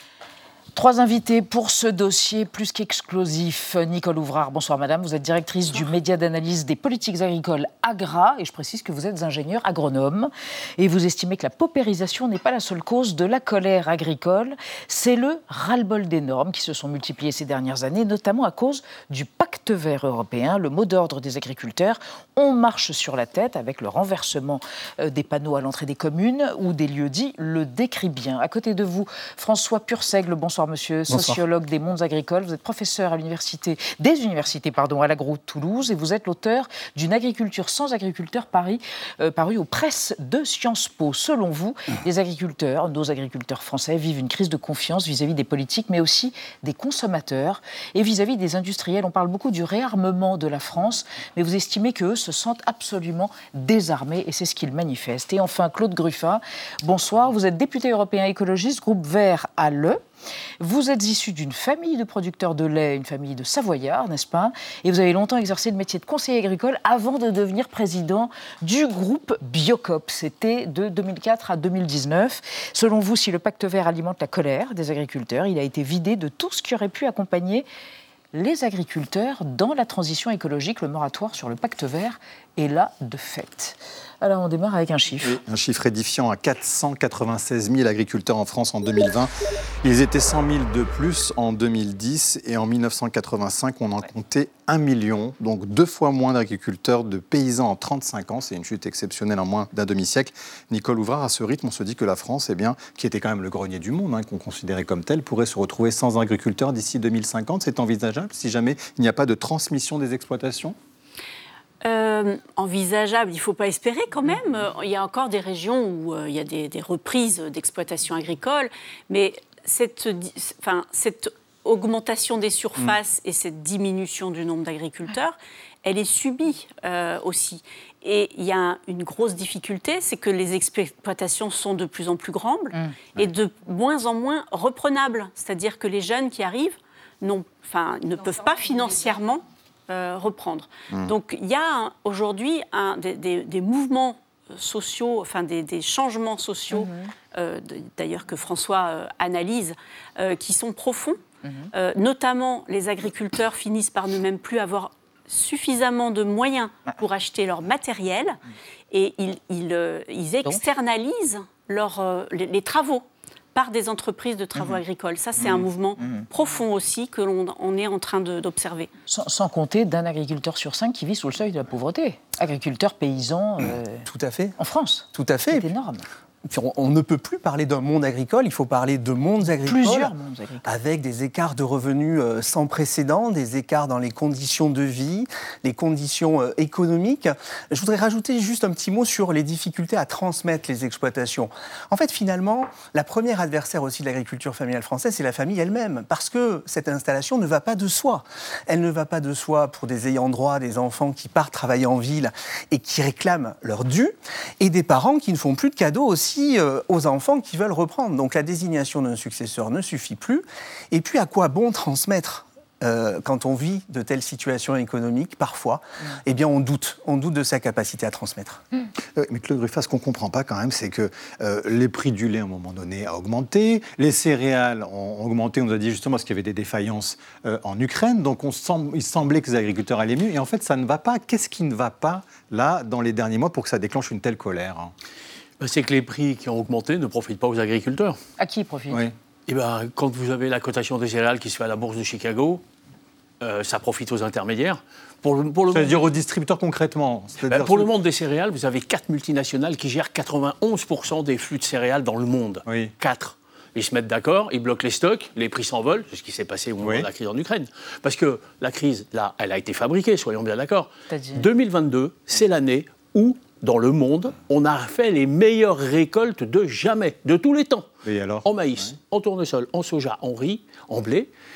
Trois invités pour ce dossier plus qu'explosif. Nicole Ouvrard, bonsoir madame. Vous êtes directrice du média d'analyse des politiques agricoles AGRA et je précise que vous êtes ingénieur agronome et vous estimez que la paupérisation n'est pas la seule cause de la colère agricole. C'est le ras-le-bol des normes qui se sont multipliées ces dernières années, notamment à cause du pacte vert européen, le mot d'ordre des agriculteurs. On marche sur la tête avec le renversement euh, des panneaux à l'entrée des communes ou des lieux dits le décrit bien. À côté de vous, François Purseigle, bonsoir monsieur, sociologue des mondes agricoles. Vous êtes professeur à l'université, des universités pardon, à l'agro Toulouse et vous êtes l'auteur d'une agriculture sans agriculteurs Paris, euh, paru aux presses de Sciences Po. Selon vous, les agriculteurs, nos agriculteurs français, vivent une crise de confiance vis-à-vis des politiques, mais aussi des consommateurs et vis-à-vis des industriels. On parle beaucoup du réarmement de la France, mais vous estimez qu'eux se sentent absolument désarmés et c'est ce qu'ils manifestent. Et enfin, Claude Gruffat, bonsoir. Vous êtes député européen écologiste, groupe Vert à Le. Vous êtes issu d'une famille de producteurs de lait, une famille de Savoyards, n'est-ce pas? Et vous avez longtemps exercé le métier de conseiller agricole avant de devenir président du groupe Biocop. C'était de 2004 à 2019. Selon vous, si le pacte vert alimente la colère des agriculteurs, il a été vidé de tout ce qui aurait pu accompagner les agriculteurs dans la transition écologique. Le moratoire sur le pacte vert est là de fait. Alors on démarre avec un chiffre. un chiffre édifiant à 496 000 agriculteurs en France en 2020. Ils étaient 100 000 de plus en 2010 et en 1985 on en comptait 1 million, donc deux fois moins d'agriculteurs, de paysans en 35 ans. C'est une chute exceptionnelle en moins d'un demi-siècle. Nicole Ouvrard, à ce rythme, on se dit que la France, eh bien, qui était quand même le grenier du monde, hein, qu'on considérait comme tel, pourrait se retrouver sans agriculteurs d'ici 2050. C'est envisageable si jamais il n'y a pas de transmission des exploitations? Euh, envisageable, il ne faut pas espérer quand même. Il y a encore des régions où euh, il y a des, reprises d'exploitation agricole, mais cette, enfin, cette augmentation des surfaces et cette diminution du nombre d'agriculteurs, elle est subie euh, aussi. Et il y a une grosse difficulté, c'est que les exploitations sont de plus en plus grandes mmh. et de moins en moins reprenables. C'est-à-dire que les jeunes qui arrivent ne peuvent pas financièrement euh, reprendre. Hmm. Donc il y a aujourd'hui des, mouvements sociaux, enfin des, changements sociaux, hmm. euh, d'ailleurs que François euh, analyse, qui sont profonds. Hmm. notamment, les agriculteurs finissent par ne même plus avoir suffisamment de moyens pour acheter leur matériel et ils, externalisent les travaux par des entreprises de travaux mhm. agricoles. Ça, c'est un mhm. mouvement mhm. profond aussi que l'on est en train d'observer. Sans, compter d'un agriculteur sur cinq qui vit sous le seuil de la pauvreté. Agriculteur, paysan. Euh, Tout à fait. En France. Tout à fait. C'est énorme. On, ne peut plus parler d'un monde agricole, il faut parler de mondes agricoles. Plusieurs mondes agricoles. Avec des écarts de revenus euh, sans précédent, des écarts dans les conditions de vie, les conditions euh, économiques. Je voudrais rajouter juste un petit mot sur les difficultés à transmettre les exploitations. En fait, finalement, la première adversaire aussi de l'agriculture familiale française, c'est la famille elle-même, parce que cette installation ne va pas de soi. Elle ne va pas de soi pour des ayants droit, des enfants qui partent travailler en ville et qui réclament leur dû, et des parents qui ne font plus de cadeaux aussi euh, aux enfants qui veulent reprendre. Donc la désignation d'un successeur ne suffit plus. Et puis à quoi bon transmettre euh, quand on vit de telles situations économiques, parfois, mm. eh bien, on doute. On doute de sa capacité à transmettre. Mm. Euh, mais Claude Ruffat, ce qu'on ne comprend pas quand même, c'est que euh, les prix du lait, à un moment donné, a augmenté. Les céréales ont augmenté, on nous a dit justement, parce qu'il y avait des défaillances en Ukraine. Donc, on il semblait que les agriculteurs allaient mieux. Et en fait, ça ne va pas. Qu'est-ce qui ne va pas, là, dans les derniers mois, pour que ça déclenche une telle colère hein? Ben, C'est que les prix qui ont augmenté ne profitent pas aux agriculteurs. À qui ils profitent? Oui. Eh ben, quand vous avez la cotation des céréales qui se fait à la bourse de Chicago, euh, ça profite aux intermédiaires. Pour le, pour le C'est-à-dire aux distributeurs concrètement ben, Pour le monde des céréales, vous avez quatre multinationales qui gèrent 91% des flux de céréales dans le monde. Oui. Quatre. Ils se mettent d'accord, ils bloquent les stocks, les prix s'envolent, c'est ce qui s'est passé au moment de la crise en Ukraine. Parce que la crise, là, elle a été fabriquée, soyons bien d'accord. 2022, c'est l'année où dans le monde, on a fait les meilleures récoltes de jamais, de tous les temps. Et alors en maïs, en tournesol, en soja, en riz, en blé